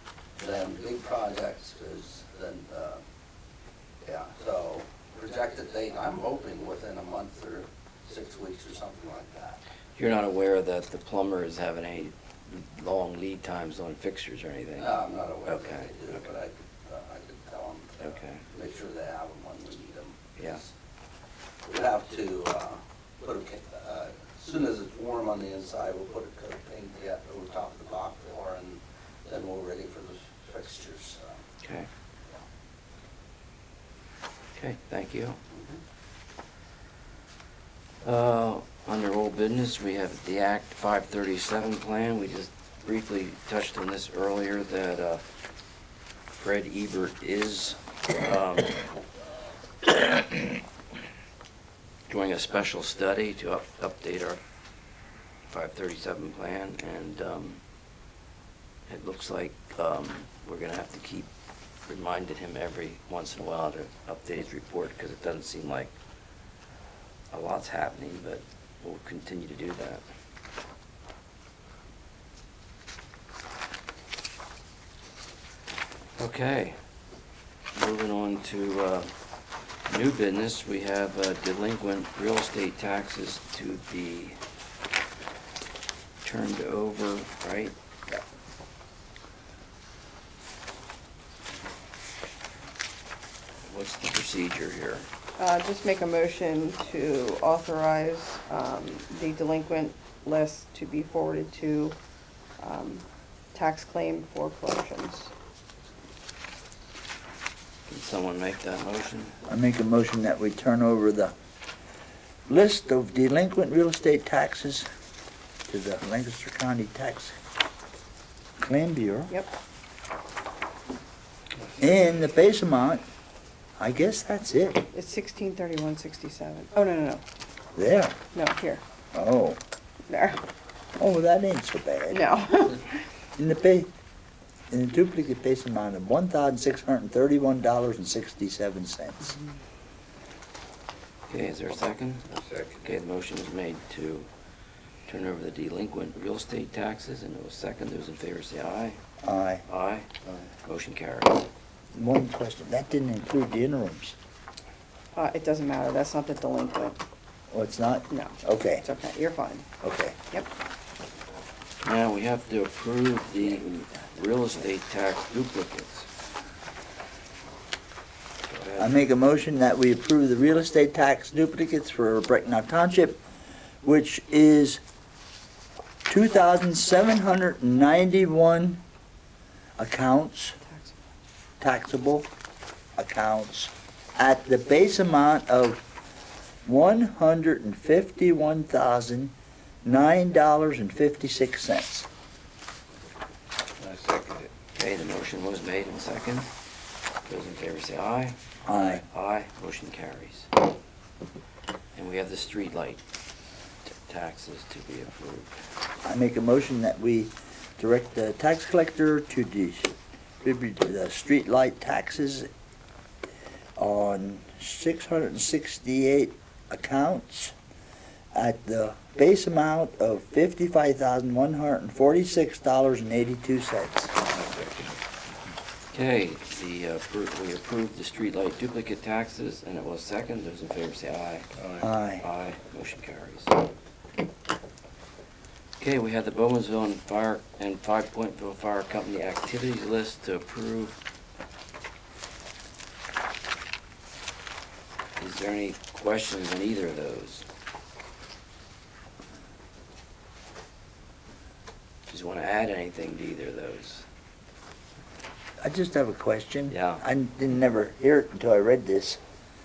than big projects is, than, uh, yeah, so projected date, I'm hoping within a month or six weeks or something like that. You're not aware that the plumber is having any long lead times on fixtures or anything? No, I'm not aware Okay, that they do, okay. but I could, uh, I could tell them. Okay. Make sure they have them when we need them. Yeah. We'd have to, uh, put a, ca- uh, as soon as it's warm on the inside, we'll put a coat of paint yet over top of the dock floor and then we're ready for the fixtures, so. Okay, okay, thank you. Mhm. Uh, Under old business, we have the Act 537 plan. We just briefly touched on this earlier, that uh, Fred Ebert is um, doing a special study to up- update our 537 plan, and um, it looks like um, we're going to have to keep reminding him every once in a while to update his report, because it doesn't seem like a lot's happening, but we'll continue to do that. Okay, moving on to uh, new business, we have uh, delinquent real estate taxes to be turned over, right? What's the procedure here? Uh, Just make a motion to authorize um, the delinquent list to be forwarded to um, tax claim for collections. Can someone make that motion? I make a motion that we turn over the list of delinquent real estate taxes to the Lancaster County Tax Claim Bureau. Yep, And the base amount, I guess that's it. it's sixteen thirty-one sixty-seven. Oh, no, no, no, There. no, here, Oh, there, oh, that ain't so bad. no. In the pay, in the duplicate base amount of one thousand six hundred and thirty-one dollars and sixty-seven cents. Okay, is there a second? Okay, the motion is made to turn over the delinquent real estate taxes, and it was second, those in favor say aye. Mm-hmm. Aye. Aye. Motion carries. One question, that didn't include the interims. Uh, It doesn't matter, that's not the delinquent, Oh, it's not? no. Okay, It's okay, you're fine, okay. yep. Now, we have to approve the real estate tax duplicates. Go ahead. I make a motion that we approve the real estate tax duplicates for Brecknock Township, which is two thousand seven hundred and ninety-one accounts, Tax- taxable accounts, at the base amount of one hundred and fifty-one thousand, nine dollars and fifty-six cents. I second it. Okay, the motion was made and second. Those in favor say aye. Aye. Aye, motion carries. And we have the streetlight t- taxes to be approved. I make a motion that we direct the tax collector to distribute the streetlight taxes on six hundred and sixty-eight accounts at the base amount of fifty-five thousand, one hundred and forty-six dollars and eighty-two cents. I second it. Okay, the, uh, appro- we approved the streetlight duplicate taxes, and it was second. Those in favor say aye. Aye. Aye, motion carries. Okay, we had the Bowmansville and Fire, and Five Pointville Fire Company activities list to approve. Is there any questions on either of those? Just want to add anything to either of those? I just have a question. Yeah. I didn't never hear it until I read this.